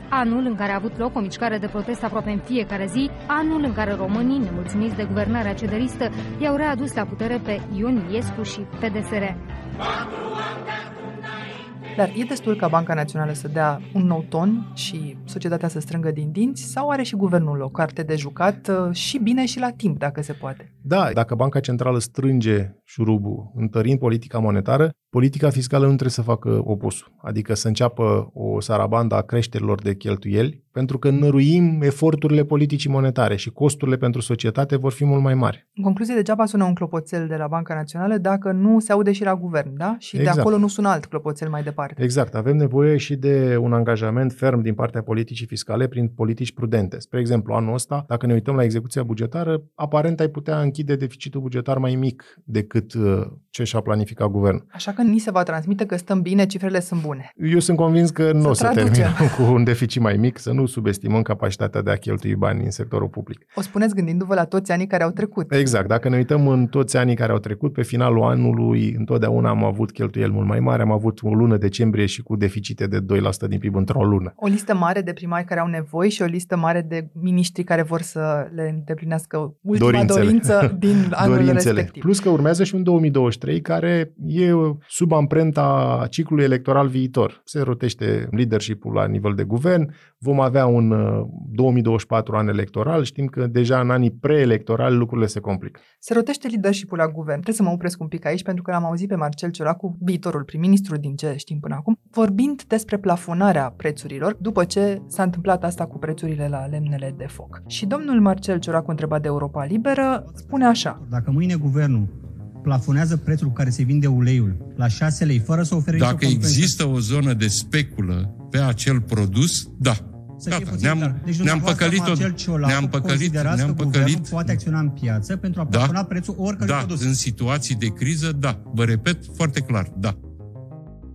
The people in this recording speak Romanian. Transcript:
Anul în care a avut loc o mișcare de protest aproape în fiecare zi, anul în care românii, nemulțumiți de guvernarea cederistă, i-au readus la putere pe Ion Iliescu și PDSR. Dar e destul ca Banca Națională să dea un nou ton și societatea să strângă din dinți sau are și guvernul o carte de jucat uh, și bine și la timp, dacă se poate? Da, dacă Banca Centrală strânge șurubul, întărind politica monetară, politica fiscală nu trebuie să facă opusul, adică să înceapă o sarabandă a creșterilor de cheltuieli, pentru că năruim eforturile politicii monetare și costurile pentru societate vor fi mult mai mari. În concluzie, degeaba sună un clopoțel de la Banca Națională dacă nu se aude și la guvern, da? Și Exact. de acolo nu sună alt clopoțel mai departe. Exact, avem nevoie și de un angajament ferm din partea politicii fiscale prin politici prudente. Spre exemplu, anul ăsta, dacă ne uităm la execuția bugetară, aparent ai putea închide deficitul bugetar mai mic decât uh, ce și-a planificat guvernul. Așa că ni se va transmite că stăm bine, cifrele sunt bune. Eu sunt convins că nu o să traducem. terminăm cu un deficit mai mic, să nu subestimăm capacitatea de a cheltui bani în sectorul public. O spuneți gândindu-vă la toți anii care au trecut. Exact. Dacă ne uităm în toți anii care au trecut, pe finalul anului, întotdeauna am avut cheltuieli mult mai mari. Am avut o lună decembrie și cu deficite de 2% din PIB într-o lună. O listă mare de primari care au nevoi și o listă mare de miniștri care vor să le îndeplinească ultima Dorințele. dorință din anul Dorințele. respectiv. Plus că urmează și un 2023 care e sub amprenta ciclului electoral viitor. Se rotește leadership-ul la nivel de guvern, vom avea un uh, 2024 an electoral, știm că deja în anii preelectorali lucrurile se complică. Se rotește leadership la guvern. Trebuie să mă opresc un pic aici pentru că l-am auzit pe Marcel Ciolacu, viitorul prim-ministru din ce știm până acum, vorbind despre plafonarea prețurilor după ce s-a întâmplat asta cu prețurile la lemnele de foc. Și domnul Marcel Ciolacu, întrebat de Europa Liberă, spune așa. Dacă mâine guvernul plafonează prețul cu care se vinde uleiul la 6 lei, fără să ofere nicio Dacă compensație, există o zonă de speculă pe acel produs, da. să fie Gata, puțin ne-am, clar. Deci ne-am dumneavoastră, păcălit-o, Marcel Ciolacu, ne-am păcălit, considerați ne-am că guvernul păcălit. poate acționa în piață pentru a Da. plafona prețul oricărui Da, produs. în situații de criză, da. Vă repet foarte clar, da.